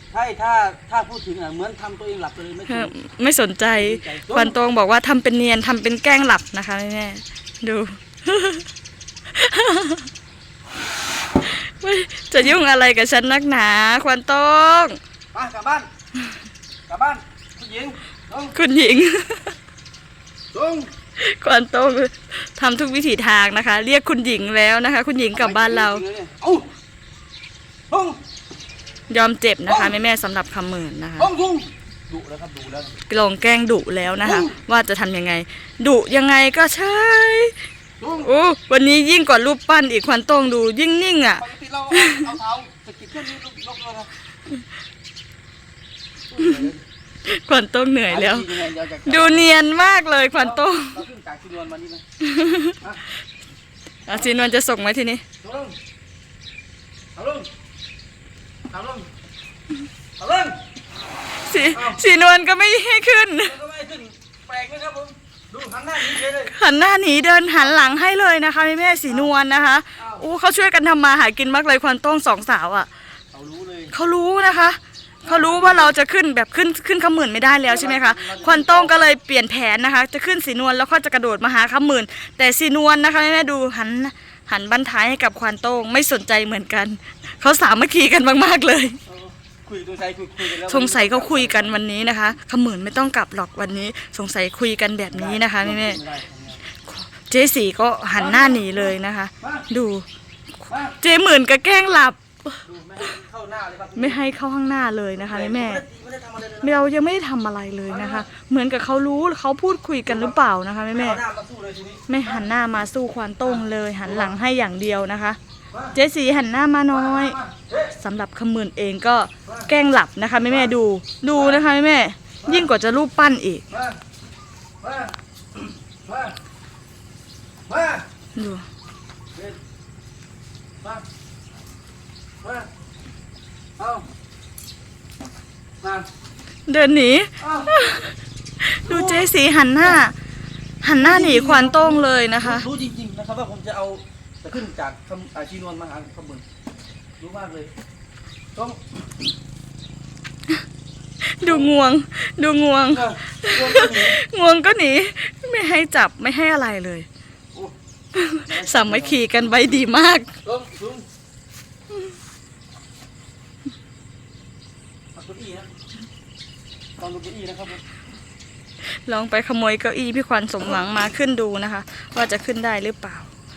ใช่ถ้าถ้าพูดถึงอะเหมือนทำตัวเองหลับไปเลยไม่เอถูอกไม่สนใจควานโต้งบอกว่าทำเป็นเนียนทำเป็นแกล้งหลับนะคะแม่แม่ๆดู เฮ้ยจะยุ่งอะไรกับฉันนักหนาควานโต้งมากลับบ้าน กลับบ้านผู้หญิงตรงคุณหญิง ตรงควานโต้งทำทุกวิถีทางนะคะ เรียกคุณหญิงแล้วนะคะ คุณหญิงกลับบ้านเรา เอ้าตรงยอมเจ็บนะคะแม่แม่ๆสำหรับคำเหมือนนะคะลุงลุงดุแล้วครับดุแล้วลองแกล้งดุแล้วนะคะอืมว่าจะทำยังไงดุยังไงก็ใช่ลุงโอ้วันนี้ยิ่งกว่ารูปปั้นอีกควันโต้งดูยิ่งนิ่งอะ ปกติเราเอาเท้าสะกิดแค่นี้ลุกลุกเลยนะ ควันโต้งเหนื่อยแล้วยังไงเดี๋ยวจะดูเนียนมากเลยควันโต้งเราขึ้นจากที่นวลมานี่นะอาซีนวลจะส่งไหมทีนี้ เอาลงเอาลงเอาลงเอาลง สีอ้าว สีนวลก็ไม่ให้ขึ้น แล้วก็ไม่ขึ้นแปลกไหมครับผม ดูหันหน้าหนีเฉยเลย หันหน้าหนีเดินหันหลังให้เลยนะคะแม่แม่สีนวลนะคะอ้าว อู้เขาช่วยกันทำมาหากินมากเลยควันโต้งสองสาวอะ เขารู้เลย เขารู้นะคะ เขารู้ว่าเราจะขึ้นแบบขึ้นขึ้นขมื่นไม่ได้แล้วใช่ไหมคะควันโต้งก็เลยเปลี่ยนแผนนะคะ จะขึ้นสีนวลแล้วก็จะกระโดดมาหาขมื่นแต่สีนวลนะคะแม่แม่ดูหันหันบันท้ายให้กับควันโต้งไม่สนใจเหมือนกันเขาสามัคคีกันมากๆเลยเออคุยสงสัยคุยคุยกันแล้วสงสัยเขาคุยกันวันนี้นะคะขมื่นไม่ต้องกลับหรอกวันนี้ สงสัยคุยกันแบบนี้นะคะแม่แม่ไได้เจ๊สีก็หันหน้าหนีเลยนะคะมาดูมาเจ๊หมื่นก็แกล้งหลับดู ไม่ให้เข้าหน้าเลยครับไม่ให้เข้าข้างหน้าเลยนะคะแม่แม่ไม่ได้ทำอะไรเลยนะเรายังไม่ได้ทำอะไรเลยนะคะ เหมือนกับเขารู้เขาพูดคุยกันหรือเปล่านะคะแม่ไม่แม่เอาหน้ามาสู้เลยทีนี้ไม่หันหน้ามาสู้ควานโต้งเลยหันหลังให้อย่างเดียวนะคะมาเจ๊สีหันหน้ามาน้อยมาเฮ้ยสำหรับขมื่นเองก็แกล้งหลับนะคะแม่แม่ดูดูนะคะแม่แม่ยิ่งกว่าจะรูปปั้นอีกมามามามาดู เฮ้ยมา มาเอามาเดินหนี เอาดูเจ๊สีหันหน้า หันหน้าหนีควานโต้งเลยนะคะ รู้จริงๆนะครับว่าผมจะเอาจะขึ้นจากคำอาชีนวลมาหาขบวนรู้มากเลย ต้องดูงวง ดูงวง เออรวมกันหนี งวงก็หนี ไม่ให้จับไม่ให้อะไรเลย โอ้ สามัคคีกันไว้ดีมากลงลุง เอาเก้าอี้นะลองดูเก้าอี้นะครับผมลองไปขโมยเก้าอี้พี่ควันสมหวังมาขึ้นดูนะคะ ว่าจะขึ้นได้หรือเปล่า